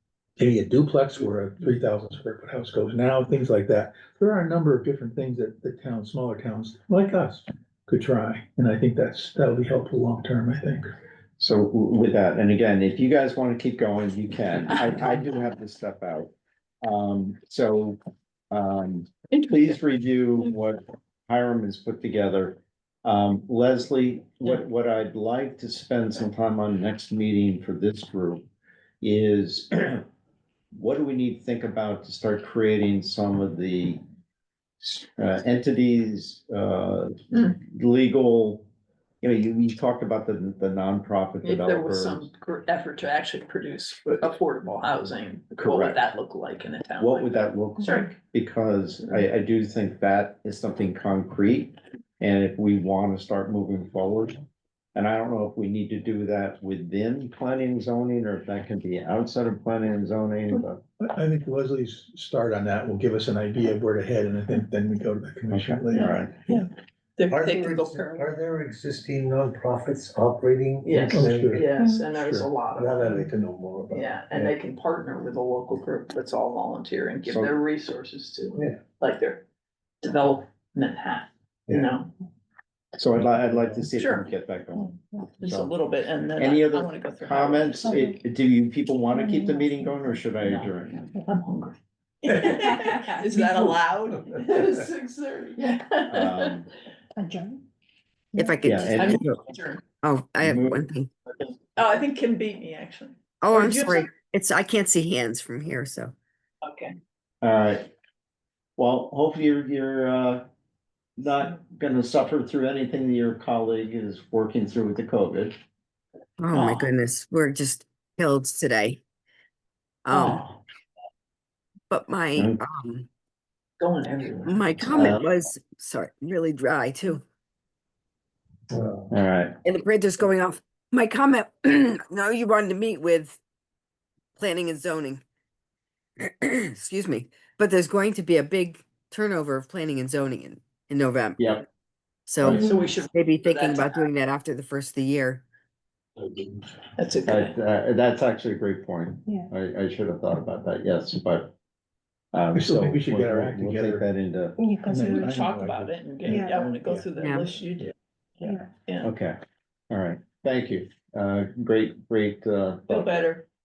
maybe a duplex where a three thousand square foot house goes now, things like that. There are a number of different things that the town, smaller towns like us could try, and I think that's, that'll be helpful long term, I think. So w- with that, and again, if you guys want to keep going, you can. I, I do have this stuff out. Um, so, um, please review Hmm. what Hiram has put together. Um, Leslie, what, what I'd like to spend some time on next meeting for this group is what do we need to think about to start creating some of the uh, entities, uh, Hmm. legal, you know, you, you talked about the, the nonprofit If there was developers. some gr- effort to actually produce affordable housing, what Correct. would that look like in a town? What like would that look Sure. like? Because I, I do think that is something concrete. And if we want to start moving forward, and I don't know if we need to do that within planning and zoning or if that can be outside of planning and zoning, but. I, I think Leslie's start on that will give us an idea of where to head, and I think then we go to the commission Okay, later. all right. They Are they there can go exi- permanent. Are there existing nonprofits operating? in Yes. Oh, sure. Connecticut? Yes, and there's a Sure. lot Now of that I them. need to know more about. Yeah, and they can partner with a local group that's all volunteer and give So- their resources to. Yeah. Like their development hat, you Yeah. know, So I'd like, I'd like to see if we Sure. can get that going. just a So- little bit and then. Any I- I other wanna go through how- Comments, It- do you people want to keep the meeting going or should I No. adjourn? I'm hungry. Is that allowed? Six thirty, yeah. Um, Adjourn? If I could, Yeah, just- and, Adjourn. oh, I have Move- one thing. Oh, I think Kim beat me, actually. Oh, or I'm do you have sorry. some- It's, I can't see hands from here, so. Okay. all right. Well, hopefully you're, you're, uh, not gonna suffer through anything that your colleague is working through with the COVID. Oh my Oh. goodness, we're just killed today. Um, Oh, but my, Mm. um, Going everywhere. my Uh, comment was, sorry, really dry too. Uh, All right, And the printer's going off. My comment, no, you wanted to meet with planning and zoning. Excuse me, but there's going to be a big turnover of planning and zoning in, in November. yep. So So we should, maybe for that thinking to about doing that after the first of the year. that's a That, good, uh, that's actually a great point. Yeah. I, I should have thought about that, yes, but. um, I still think we should get our act together. That into, Because And then- we we, would talk about it and get, Yeah. I wanna go through the Yeah. list you did. yeah. Yeah, okay, all right, thank you, uh, great, great, uh. feel better.